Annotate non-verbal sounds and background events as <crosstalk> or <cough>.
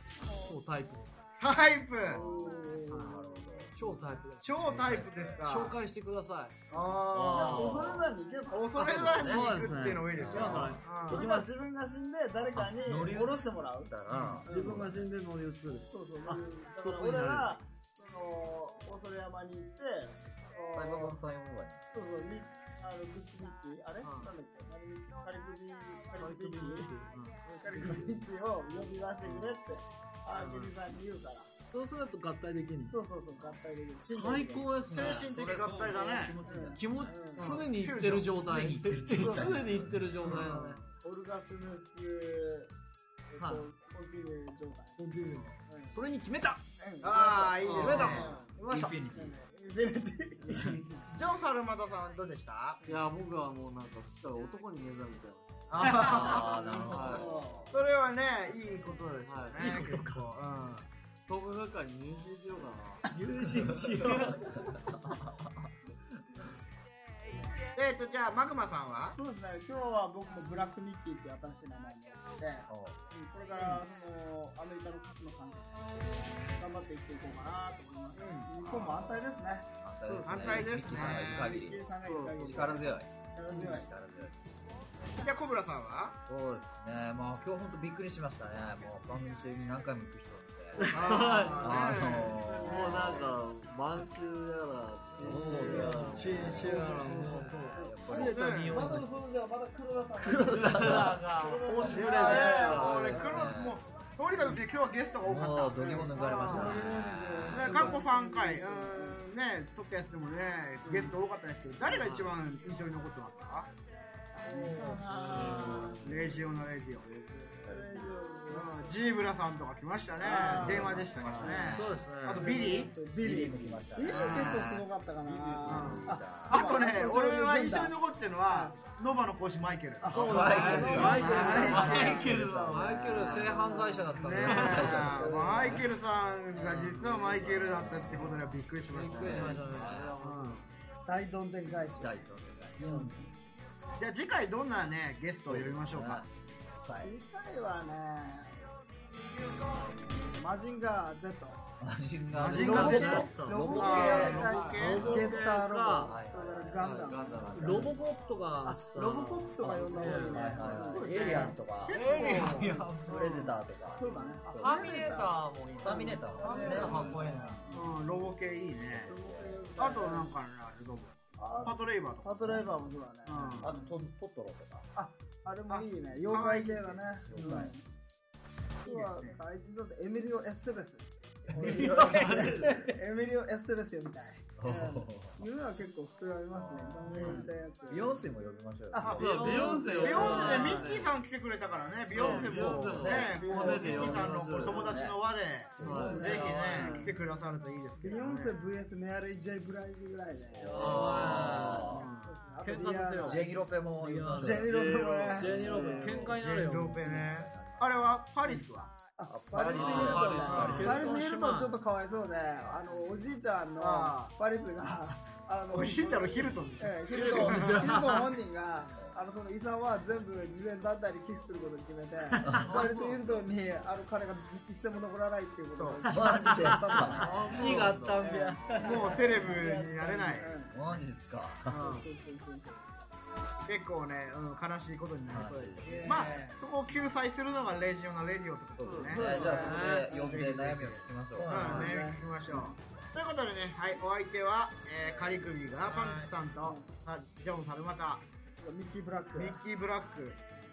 超タイプですタイプ超タイプです超タイプですか紹介してくださいあー恐れ山に行けば恐れ山に行くっていうのもいいですよそうですねうんそれか自分が死んで誰かにあ乗り移下ろしてもらう自分が死んで乗り移るそうそうあだから一つに俺なるはその恐れ山に行ってサイバーそサイモンうそうみあのグッキーあれなんだっけカリグビカリグビカリグビーを呼び出してくれってあけみさんに言うからそうすると合体できるんですそうそうそう合体できる最高ですね精神的合体だね気持ち常に行ってる状態常に行ってる状態だねオルガスムス、えっとはいコンピュー状態コンピューそれに決めたあーいいですね決めた決めたジョン・サルマタさんどうでしたいや僕はもうなんかすったら男に目覚めちゃうあーなるほどそれはねいいことですよね、はいいいこと結構創価学会に入信しようかな入信しよううんえっとじゃあマグマさんはそうですね今日は僕もブラックミッキーっていう新しい名前になってうんこれからそのアメリカの各の参加頑張って生きていこうかなと思います、日本も安泰ですね安泰ですねミッキーさんがいる限り力強い力強いじゃあコブラさんはそうですねまあ今日本当びっくりしましたねもう番組中に何回も行く人ってああーのもうなんか満州やそらうです新州やらもうそうやっぱりねまだそのじゃあまだ黒田さん黒田さんが放置いやいや俺黒もうとにかく今日はゲストが多かったもう度肝抜かれましたねね過去3回うーんね撮ったやつでもねゲスト多かったですけど誰が一番印象に残ってますかレジオのレジオうんジーブラさんとか来ましたね電話でしたしねそうですねあとビリービリーも来ましたビリー結構すごかったかなああとね俺は印象に残ってるのはノバの講師マイケルそうだマイケルさんマイケルさんマイケル性犯罪者だったねマイケルさんが実はマイケルだったってことにはびっくりしましたね大どんでん返し大じゃあ次回どんなねゲストを呼びましょうか次回はねマジンガー Z マジンマジンガー Z ロボ系ロボ系ゲッターロボガンダムロボコップとかロボコップとか呼んだ方がいいねエイリアンとか結エイリアンプレデターとかそうだねそうターミネーターもいいターミネーターもねかっこいいなうんロボ系いいねあとなんかあるロボパトレイバーとかパトレーバーもそうだねうんあとトトトロとかああれもいいね妖怪系だね妖怪いいですねあいつだってエミリオ・エステベスエミリオミリオ・エステベス呼みたい夢は結構膨らみますね考えたやつビヨンセも呼びましょうよあビヨンセでミッキーさん来てくれたからねビヨンセもそうねそうこうミッキーさんのお友達の輪ではいぜひね来てくださるといいですけビどヨンねセ VS メアリー・ジェイ・ブライジぐらいであー喧嘩させようジェニロペも呼びましジょェうニロペもねジェニロペ喧嘩にジなるェンロよペねあれはパリスはあパリス・ヒルトンだパリスパリス・ヒルトンちょっとかわいそうであのおじいちゃんのあパリスが <laughs> あおじいちゃんのヒルトンでしょええヒルトンヒヒルルトトンでンしょ本人があのその遺産は全部慈善団体に寄付することに決め <laughs> てパリス・ヒルトンにあの金が一銭も残らないっていうことをマジですあかもう意があったん <laughs> やええもうセレブになれないマジですか結構ね、うん、悲しいことになりそう悲しでいですすねまあそこを救済するのがレジオナレディオってことですねじゃあそこで呼んで悩みを聞きましょううん悩み聞きましょうということでね、はい、お相手は、えー、カリクミガーパンクスさんと、さジョン・サルマタミッキー・ブラックミッキー・ブラック